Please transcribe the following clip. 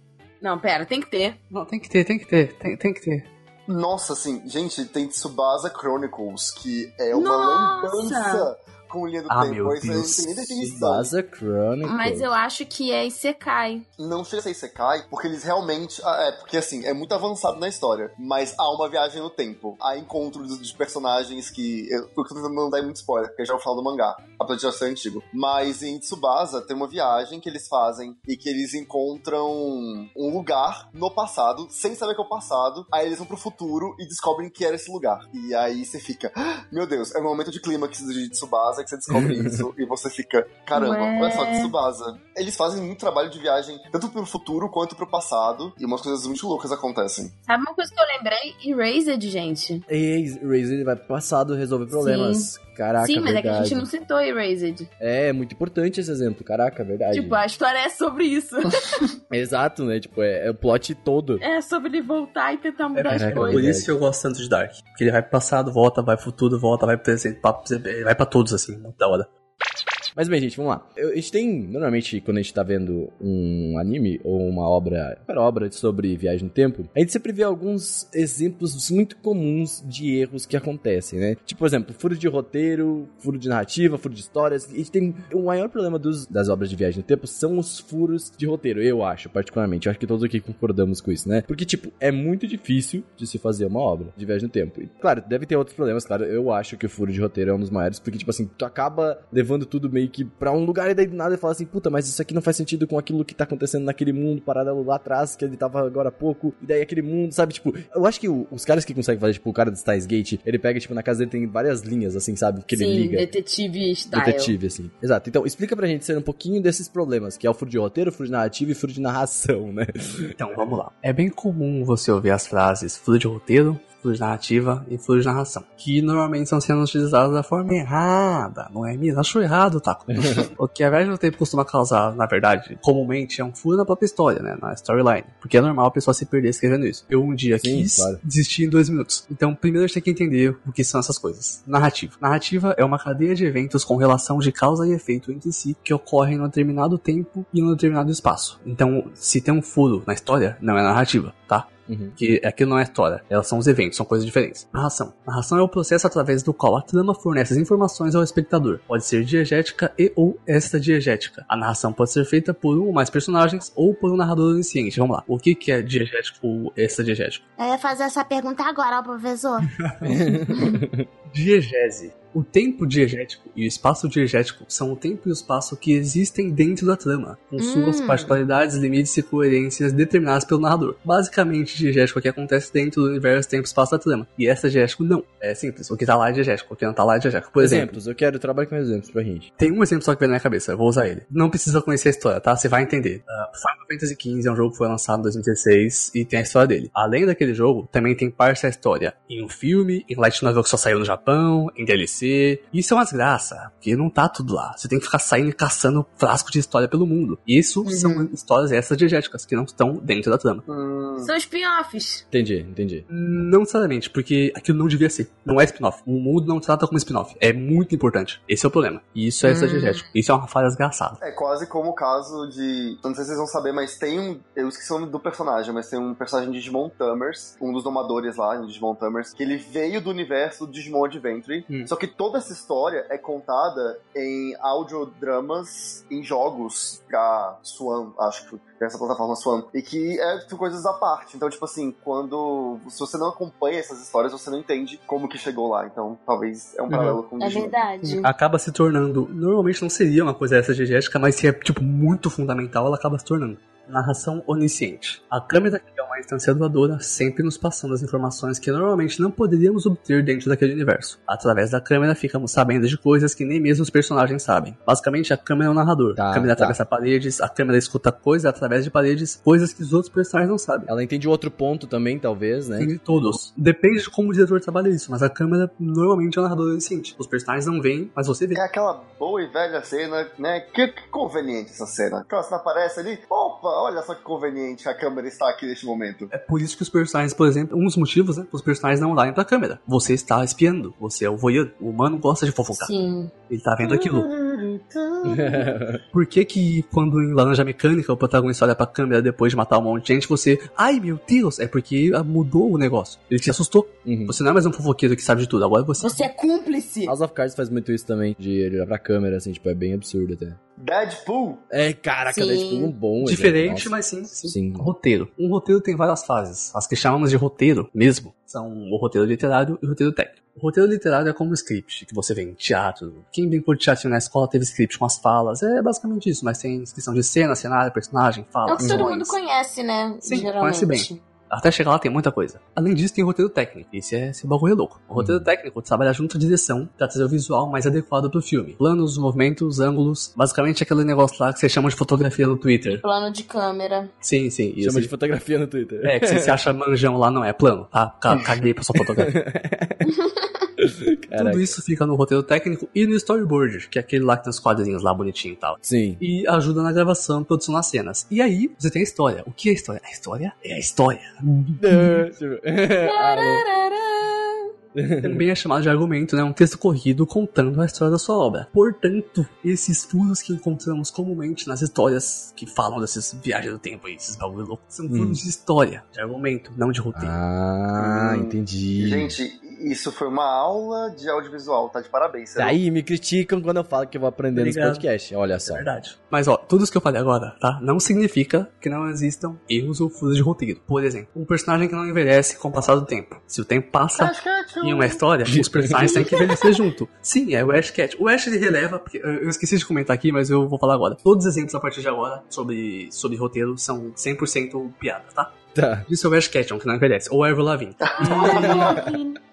Não, pera, tem que ter. Não, tem que ter, tem que ter, tem, tem que ter. Nossa, assim, gente, tem Tsubasa Chronicles, que é uma Nossa! lambança com linha do Ah, tempo. meu Isso aí Deus. não tem nem definição. Vaza Chronicles. Mas eu acho que é Isekai. Não chega a ser Isekai, porque eles realmente. ah, é, porque assim, é muito avançado na história. Mas há uma viagem no tempo. Há encontro de, de personagens que. Eu, eu tô tentando não dar muito spoiler, porque já vou falar do mangá. Apesar de já ser antigo. Mas em Tsubasa tem uma viagem que eles fazem e que eles encontram um lugar no passado, sem saber que é o passado. Aí eles vão pro futuro e descobrem que era esse lugar. E aí você fica. "Ah, Meu Deus, é um momento de clímax de Tsubasa que você descobre isso e você fica. Caramba, Ué. olha só, Tsubasa eles fazem muito trabalho de viagem, tanto pro futuro quanto pro passado, e umas coisas muito loucas acontecem. Sabe uma coisa que eu lembrei? Erased, gente. Ei, Razer ele vai pro passado resolver problemas. Caraca, Sim, mas é que a verdade. gente não citou Erased. É, é muito importante esse exemplo. Caraca, verdade. Tipo, a história é sobre isso. Exato, né? Tipo, é, é o plot todo. É sobre ele voltar e tentar mudar Caraca, as Por coisas. É verdade. isso que eu gosto tanto de Dark. Porque ele vai pro passado, volta, vai pro futuro, volta, vai pro presente, papo, ele vai pra todos, assim, muito da hora. Mas bem, gente, vamos lá. Eu- a gente tem, normalmente, quando a gente tá vendo um anime ou uma obra, qualquer obra sobre viagem no tempo, a gente sempre vê alguns exemplos muito comuns de erros que acontecem, né? Tipo, por exemplo, furo de roteiro, furo de narrativa, furo de histórias. A gente tem o maior problema dos- das obras de viagem no tempo são os furos de roteiro, eu acho, particularmente. Eu acho que todos aqui concordamos com isso, né? Porque, tipo, é muito difícil de se fazer uma obra de viagem no tempo. E, claro, deve ter outros problemas, claro. Eu acho que o furo de roteiro é um dos maiores, porque, tipo assim, tu acaba levando tudo meio que pra um lugar e daí do nada e fala assim, puta, mas isso aqui não faz sentido com aquilo que tá acontecendo naquele mundo paralelo lá atrás, que ele tava agora há pouco, e daí aquele mundo, sabe? Tipo, eu acho que o- os caras que conseguem fazer, tipo, o cara do Steins Gate, ele pega, tipo, na casa dele tem várias linhas, assim, sabe? Que ele Sim, liga detetive style. detetive, assim. Exato. Então, explica pra gente ser um pouquinho desses problemas, que é o furo de roteiro, furo de narrativa e furo de narração, né? Então, vamos lá. É bem comum você ouvir as frases furo de roteiro, fluido de narrativa e fluido de narração, que normalmente são sendo utilizados da forma errada, não é mesmo? Achou errado, Taco. o que a viagem no um tempo costuma causar, na verdade, comumente é um furo na própria história, né? Na storyline. Porque é normal a pessoa se perder escrevendo isso. Eu um dia Sim, quis claro. desistir em dois minutos. Então, primeiro a gente tem que entender o que são essas coisas. Narrativa. Narrativa é uma cadeia de eventos com relação de causa e efeito entre si que ocorrem em um determinado tempo e em um determinado espaço. Então, se tem um furo na história, não é narrativa, tá? Que aquilo não é história, elas são os eventos, são coisas diferentes. Narração. Narração é o processo através do qual a trama fornece as informações ao espectador. Pode ser diegética e ou extra-diegética. A narração pode ser feita por um ou mais personagens ou por um narrador onisciente. Vamos lá. O que, que é diegético ou extra-diegético? Eu ia fazer essa pergunta agora, ó, professor. Diegese. O tempo diegético e o espaço diegético são o tempo e o espaço que existem dentro da trama, com suas Hum. particularidades, limites e coerências determinadas pelo narrador. Basicamente, diegético é o que acontece dentro do universo, tempo e espaço da trama. E essa diegético não. É simples. O que tá lá é diegético, o que não tá lá é diegético. Por exemplo, exemplos, eu quero trabalhar com exemplos pra gente. tem um exemplo só que vem na minha cabeça, eu vou usar ele. Não precisa conhecer a história, tá? Você vai entender. Ah, Final Fantasy XV é um jogo que foi lançado em 2016 e tem a história dele. Além daquele jogo, também tem parte da história em um filme, em light novel que só saiu no Japão, em DLC. Isso é uma desgraça, porque não tá tudo lá. Você tem que ficar saindo e caçando frasco de história pelo mundo. Isso são histórias essas diegéticas que não estão dentro da trama. São spin-offs. Entendi, entendi. Não necessariamente, porque aquilo não devia ser. Não é spin-off. O mundo não trata como spin-off. É muito importante. Esse é o problema. E isso é Hum. extradiegético. Isso é uma falha desgraçada. É quase como o caso de. eu Não sei se vocês vão saber, mas tem um. Eu esqueci o nome do personagem, mas tem um personagem de Digimon Tamers, um dos domadores lá de Digimon Tamers, que ele veio do universo do Digimon Adventure. Hum. Só que toda essa história é contada em audiodramas em jogos pra Swan, acho que essa plataforma Swan. E que é tipo, coisas à parte. Então, tipo assim, quando. Se você não acompanha essas histórias, você não entende como que chegou lá. Então, talvez é um paralelo com o É Digimon. verdade. Acaba se tornando. Normalmente não seria uma coisa extradiegética, mas se é, tipo, muito fundamental, ela acaba se tornando. Narração onisciente. A câmera, que é uma instância doadora, sempre nos passando as informações que normalmente não poderíamos obter dentro daquele universo. Através da câmera, ficamos sabendo de coisas que nem mesmo os personagens sabem. Basicamente, a câmera é o narrador. Tá, a câmera tá. atravessa paredes, a câmera escuta coisas através de paredes, coisas que os outros personagens não sabem. Ela entende outro ponto também, talvez, né? Tem de todos. Depende de como o diretor trabalha isso, mas a câmera normalmente é o narrador onisciente. Os personagens não veem, mas você vê. É aquela boa e velha cena, né? Que, que conveniente essa cena. Aquela cena aparece ali. Opa, olha só que conveniente a câmera está aqui neste momento. É por isso que os personagens, por exemplo, um dos motivos, né? Os personagens não olharem pra câmera. Você está espiando. Você é o voyeur. O humano gosta de fofocar. Sim. Ele tá vendo aquilo. Uhum. Por que que quando em Laranja Mecânica o protagonista olha pra câmera depois de matar um monte de gente, você... Ai, meu Deus! É porque ah, mudou o negócio. Ele te assustou. Uhum. Você não é mais um fofoqueiro que sabe de tudo. Agora você... Você é cúmplice. House of Cards faz muito isso também, de olhar pra câmera, assim, tipo, é bem absurdo até. Deadpool? É, caraca, Sim. é tipo um bom. Diferente, exemplo. mas sim, sim. Sim. Roteiro. Um roteiro tem várias fases. As que chamamos de roteiro mesmo são o roteiro literário e o roteiro técnico. O roteiro literário é como um script, que você vê em teatro. Quem brincou de teatro na escola teve script com as falas. É basicamente isso, mas tem descrição de cena, cenário, personagem, fala. É o que todo vilões. mundo conhece, né? Sim, Geralmente. conhece bem. Até chegar lá tem muita coisa. Além disso, tem o roteiro técnico. Esse, é, esse bagulho é louco. O roteiro Hum. técnico trabalha junto à direção pra trazer o visual mais adequado pro filme. Planos, movimentos, ângulos. Basicamente aquele negócio lá que você chama de fotografia no Twitter. Plano de câmera. Sim, sim. isso. Chama de fotografia no Twitter. É, que você se acha manjão lá, não é plano, tá? Ca- Caguei pra sua fotografia. Caraca. Tudo isso fica no roteiro técnico e no storyboard, que é aquele lá que tem os quadrinhos lá bonitinho e tal. Sim. E ajuda na gravação, produção das cenas. E aí, você tem a história. O que é a história? A história é a história. Tipo, ah, não. Tarará. Também é chamado de argumento, né? Um texto corrido contando a história da sua obra. Portanto, esses furos que encontramos comumente nas histórias que falam dessas viagens do tempo aí, esses bagulho louco, são furos de história, de argumento, não de roteiro. Ah, Hum. entendi. é Gente, isso foi uma aula de audiovisual, tá de parabéns. Tá Daí me criticam quando eu falo que eu vou aprender Obrigado. nos podcasts. Olha só. É verdade. Mas ó, tudo isso que eu falei agora, tá? Não significa que não existam erros ou furos de roteiro. Por exemplo, um personagem que não envelhece com o passar do tempo. Se o tempo passa em um uma história, os personagens têm que envelhecer junto. Sim, é o Ash Cat. O Ash ele releva, porque eu eu esqueci de comentar aqui, mas eu vou falar agora. Todos os exemplos a partir de agora sobre, sobre roteiro são 100% piada, tá? Tá. é um Isso é o Ash Ketchum, que não envelhece. Ou a Avril Lavigne. Ai, eu vi.